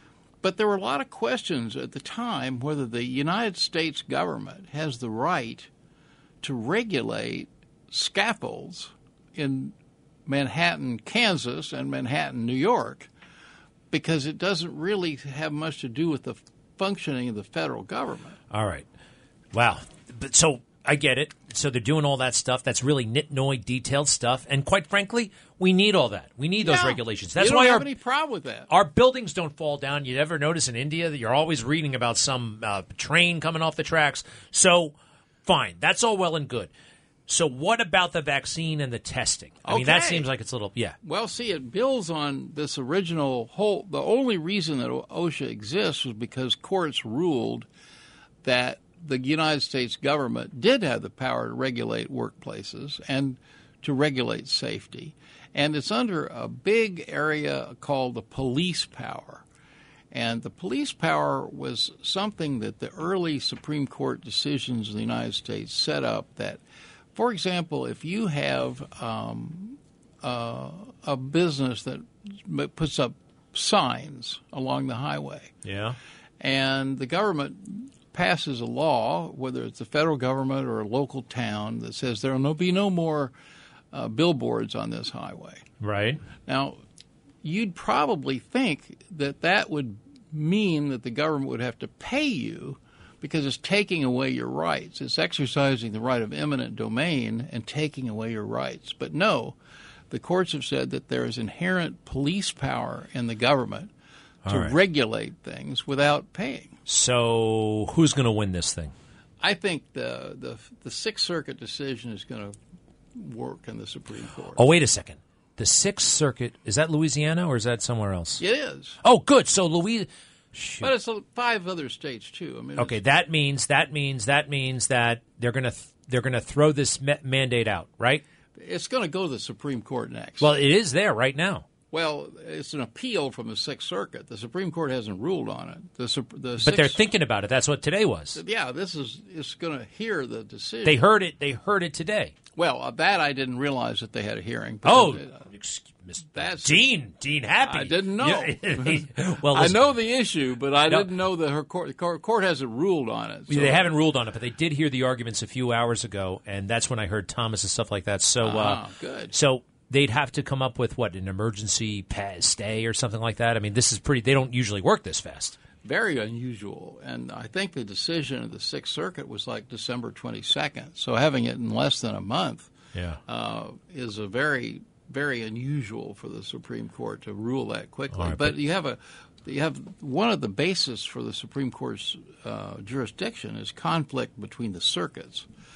but there were a lot of questions at the time whether the United States government has the right to regulate scaffolds in Manhattan, Kansas, and Manhattan, New York, because it doesn't really have much to do with the functioning of the federal government. All right. Wow. But so I get it. So they're doing all that stuff. That's really nitnoy, detailed stuff. And quite frankly, we need all that. We need those regulations. That's why have our any problem with that. our buildings don't fall down. You ever notice in India that you're always reading about some uh, train coming off the tracks? So, fine, that's all well and good. So, what about the vaccine and the testing? I mean, that seems like it's a little yeah. Well, see, it builds on this original whole. The only reason that OSHA exists was because courts ruled that the United States government did have the power to regulate workplaces and to regulate safety. And it's under a big area called the police power. And the police power was something that the early Supreme Court decisions in the United States set up that, for example, if you have um, uh, a business that puts up signs along the highway, Yeah. and the government passes a law, whether it's the federal government or a local town, that says there will be no more uh, billboards on this highway. Right. Now, you'd probably think that that would mean that the government would have to pay you because it's taking away your rights. It's exercising the right of eminent domain and taking away your rights. But no, the courts have said that there is inherent police power in the government to right. regulate things without paying. So, who's going to win this thing? I think the, the the Sixth Circuit decision is going to work in the Supreme Court. Oh, wait a second. The Sixth Circuit is that Louisiana or is that somewhere else? It is, Oh, good. So, Louis. but it's five other states too. I mean, Okay, that means that means that means that they're going to th- they're going to throw this ma- mandate out, right? It's going to go to the Supreme Court next. Well, it is there right now. Well, it's an appeal from the Sixth Circuit. The Supreme Court hasn't ruled on it. The, the But they're thinking about it. That's what today was. Yeah, this is it's going to hear the decision. They heard it. They heard it today. well, uh, that I didn't realize that they had a hearing. Oh, because, uh, excuse-. That's- Dean. Dean Happy. I didn't know. Well, I know the issue, but I No. didn't know that her court, the court, court hasn't ruled on it. so- They haven't ruled on it, but they did hear the arguments a few hours ago, and that's when I heard Thomas and stuff like that. So, uh, Ah, good. So they'd have to come up with what an emergency stay or something like that. I mean, this is pretty. They don't usually work this fast. very unusual. And I think the decision of the Sixth Circuit was like December 22nd. So having it in less than a month Yeah. uh, is a very, very unusual for the Supreme Court to rule that quickly. Right, but, but- you have a you have one of the basis for the Supreme Court's uh, jurisdiction is conflict between the circuits.